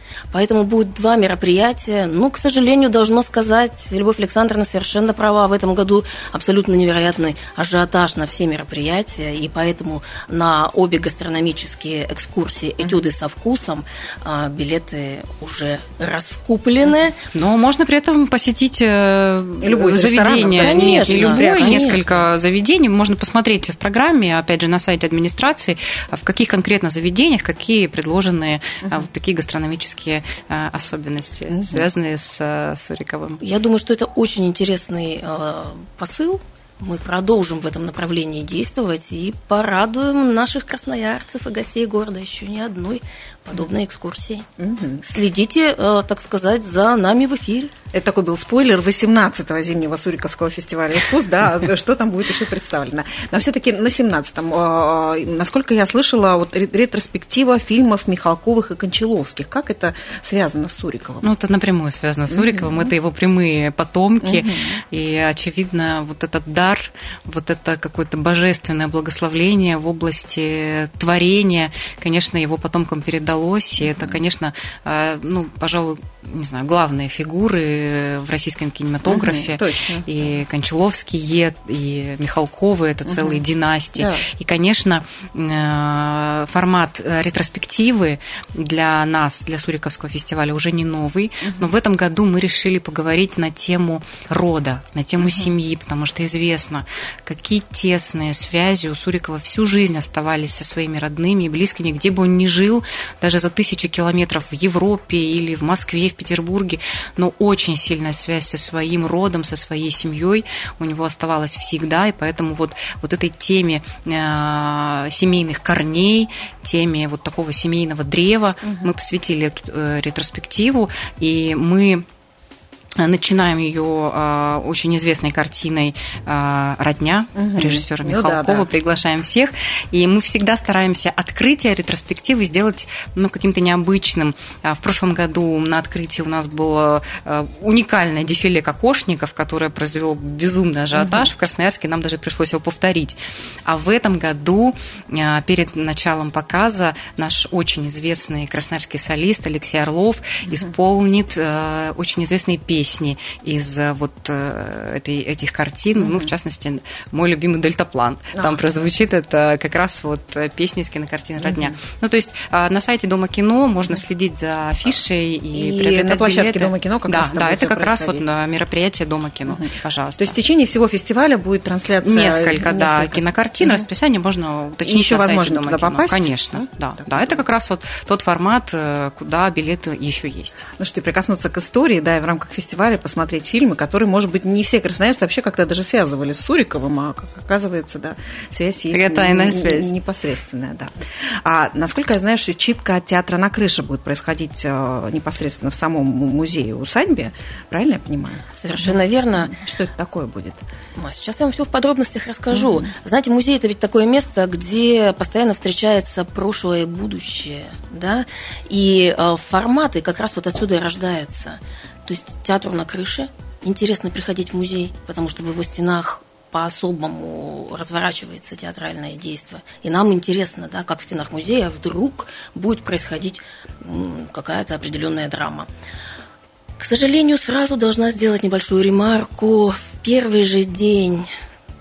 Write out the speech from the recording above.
Поэтому будет два мероприятия. Ну, к сожалению, должно сказать, Любовь Александровна совершенно права. В этом году абсолютно невероятный ажиотаж на все мероприятия, и поэтому на обе гастрономические экскурсии «Этюды со вкусом» а, билеты уже раскуплены. Но можно при этом посетить э, любое заведение. Конечно, Нет, не любое, конечно. несколько заведений. Можно посмотреть в программе, опять же, на сайте администрации, в каких конкретно заведениях, какие предложения предложенные uh-huh. вот такие гастрономические а, особенности, uh-huh. связанные с а, Суриковым. Я думаю, что это очень интересный а, посыл. Мы продолжим в этом направлении действовать и порадуем наших красноярцев и гостей города еще не одной подобной экскурсии. Угу. Следите, так сказать, за нами в эфире. Это такой был спойлер 18-го зимнего Суриковского фестиваля искусств, да, что там будет еще представлено. Но все-таки на 17-м, а, насколько я слышала, вот ретроспектива фильмов Михалковых и Кончаловских. Как это связано с Суриковым? Ну, это напрямую связано с Суриковым, это его прямые потомки, и, очевидно, вот этот дар, вот это какое-то божественное благословление в области творения, конечно, его потомкам передалось, и это, конечно, а, ну, пожалуй, не знаю, главные фигуры в российском кинематографе. Угу, точно. И Кончаловский, и Михалковы, это целые угу. династии. Да. И, конечно, э, формат ретроспективы для нас, для Суриковского фестиваля уже не новый, угу. но в этом году мы решили поговорить на тему рода, на тему угу. семьи, потому что известно, какие тесные связи у Сурикова всю жизнь оставались со своими родными и близкими, где бы он ни жил, даже за тысячи километров в Европе или в Москве, в Петербурге, но очень сильная связь со своим родом, со своей семьей у него оставалась всегда, и поэтому вот, вот этой теме э, семейных корней, теме вот такого семейного древа угу. мы посвятили эту э, ретроспективу, и мы Начинаем ее э, очень известной картиной э, «Родня» угу. режиссера Михалкова. Ну, да, да. Приглашаем всех. И мы всегда стараемся открытие ретроспективы сделать ну, каким-то необычным. В прошлом году на открытии у нас было э, уникальное дефиле кокошников, которое произвело безумный ажиотаж. Угу. В Красноярске нам даже пришлось его повторить. А в этом году, э, перед началом показа, наш очень известный красноярский солист Алексей Орлов угу. исполнит э, очень известные песни песни из э, вот э, этой, этих картин, mm-hmm. ну, в частности, мой любимый «Дельтаплан». А, Там прозвучит это как раз вот э, песни из кинокартины «Родня». Mm-hmm. Ну, то есть а, на сайте Дома кино можно следить за афишей и, и на площадке билеты. Дома кино как да, раз Да, это как раз вот на мероприятие Дома кино, mm-hmm. пожалуйста. То есть в течение всего фестиваля будет трансляция? Несколько, несколько. да, кинокартин, mm-hmm. расписание можно уточнить Еще на возможно Дома туда кино. попасть? Конечно, да, да, да. Это как раз вот тот формат, куда билеты еще есть. Ну что, прикоснуться к истории, да, и в рамках фестиваля посмотреть фильмы, которые, может быть, не все красноярцы вообще как-то даже связывали с Суриковым, а, как оказывается, да, связь есть. Это тайная связь. Непосредственная, да. А насколько я знаю, что читка от театра на крыше будет происходить а, непосредственно в самом музее усадьбе, правильно я понимаю? Совершенно верно. Что это такое будет? А сейчас я вам все в подробностях расскажу. Mm-hmm. Знаете, музей это ведь такое место, где постоянно встречается прошлое и будущее, да, и э, форматы как раз вот отсюда и рождаются. То есть театр на крыше, интересно приходить в музей, потому что в его стенах по-особому разворачивается театральное действие. И нам интересно, да, как в стенах музея вдруг будет происходить какая-то определенная драма. К сожалению, сразу должна сделать небольшую ремарку. В первый же день